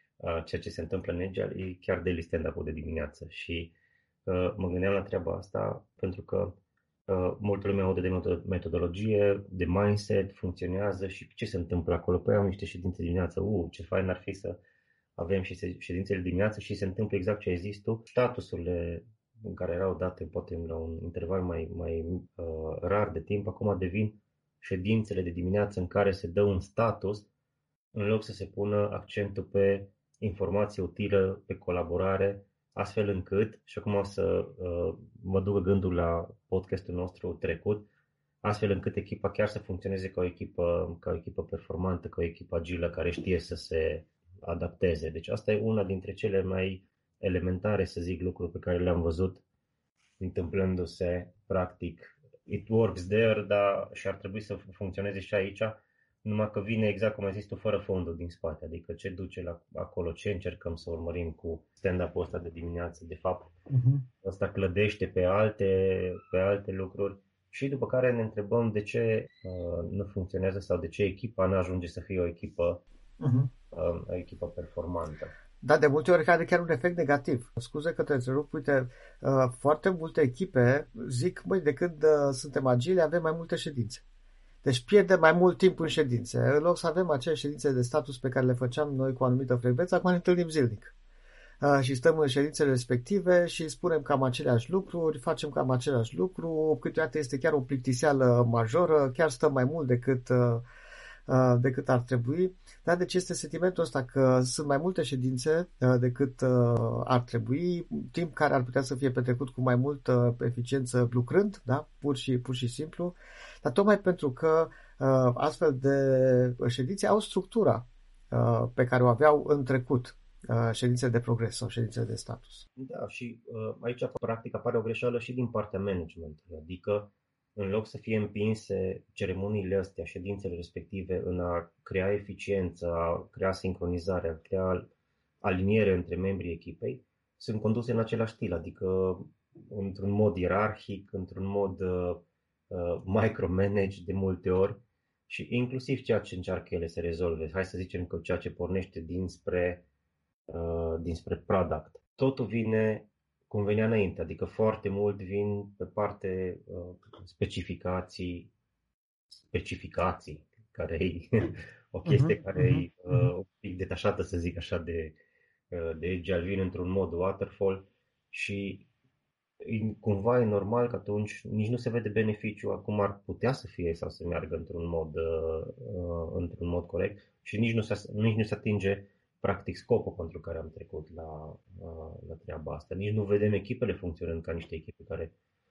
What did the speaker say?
a ceea ce se întâmplă în Agile e chiar de stand-up de dimineață și mă gândeam la treaba asta pentru că uh, multă lume aude de metodologie, de mindset, funcționează și ce se întâmplă acolo? Păi am niște ședințe dimineață, uh, ce fain ar fi să avem și ședințele dimineață și se întâmplă exact ce ai zis tu, statusurile în care erau date poate la un interval mai, mai uh, rar de timp, acum devin ședințele de dimineață în care se dă un status în loc să se pună accentul pe informație utilă, pe colaborare, astfel încât, și acum o să uh, mă duc gândul la podcastul nostru trecut, astfel încât echipa chiar să funcționeze ca o echipă, ca o echipă performantă, ca o echipă agilă care știe să se adapteze. Deci asta e una dintre cele mai elementare, să zic, lucruri pe care le-am văzut întâmplându-se practic. It works there, dar și ar trebui să funcționeze și aici numai că vine exact cum ai zis tu, fără fondul din spate, adică ce duce la acolo, ce încercăm să urmărim cu stand-up-ul ăsta de dimineață, de fapt, uh-huh. ăsta clădește pe alte, pe alte lucruri și după care ne întrebăm de ce uh, nu funcționează sau de ce echipa nu ajunge să fie o echipă, uh-huh. uh, o echipă performantă. Da, de multe ori are chiar un efect negativ. Scuze că te întrerup, uite, uh, foarte multe echipe zic, băi, de când uh, suntem agile, avem mai multe ședințe. Deci pierde mai mult timp în ședințe. În loc să avem acele ședințe de status pe care le făceam noi cu o anumită frecvență, acum ne întâlnim zilnic. Uh, și stăm în ședințele respective și spunem cam aceleași lucruri, facem cam același lucru, câteodată este chiar o plictiseală majoră, chiar stăm mai mult decât, uh, uh, decât ar trebui. Da, deci este sentimentul ăsta că sunt mai multe ședințe decât ar trebui, timp care ar putea să fie petrecut cu mai multă eficiență lucrând, da, pur și, pur și simplu dar tocmai pentru că uh, astfel de ședințe au structura uh, pe care o aveau în trecut uh, ședințe de progres sau ședințe de status. Da, și uh, aici practic apare o greșeală și din partea managementului, adică în loc să fie împinse ceremoniile astea, ședințele respective în a crea eficiență, a crea sincronizare, a crea aliniere între membrii echipei sunt conduse în același stil, adică într-un mod ierarhic, într-un mod uh, uh, micromanage de multe ori și inclusiv ceea ce încearcă ele să rezolve. Hai să zicem că ceea ce pornește dinspre, uh, dinspre product. Totul vine cum venea înainte, adică foarte mult vin pe parte uh, specificații, specificații, care e o chestie uh-huh, care uh-huh, e uh, un pic detașată, să zic așa, de, uh, de agile, vin într-un mod waterfall și cumva e normal că atunci nici nu se vede beneficiu acum ar putea să fie sau să meargă într-un mod, uh, uh, într-un mod corect și nici nu, se, nici nu se atinge practic scopul pentru care am trecut la, uh, la treaba asta. Nici nu vedem echipele funcționând ca niște echipe care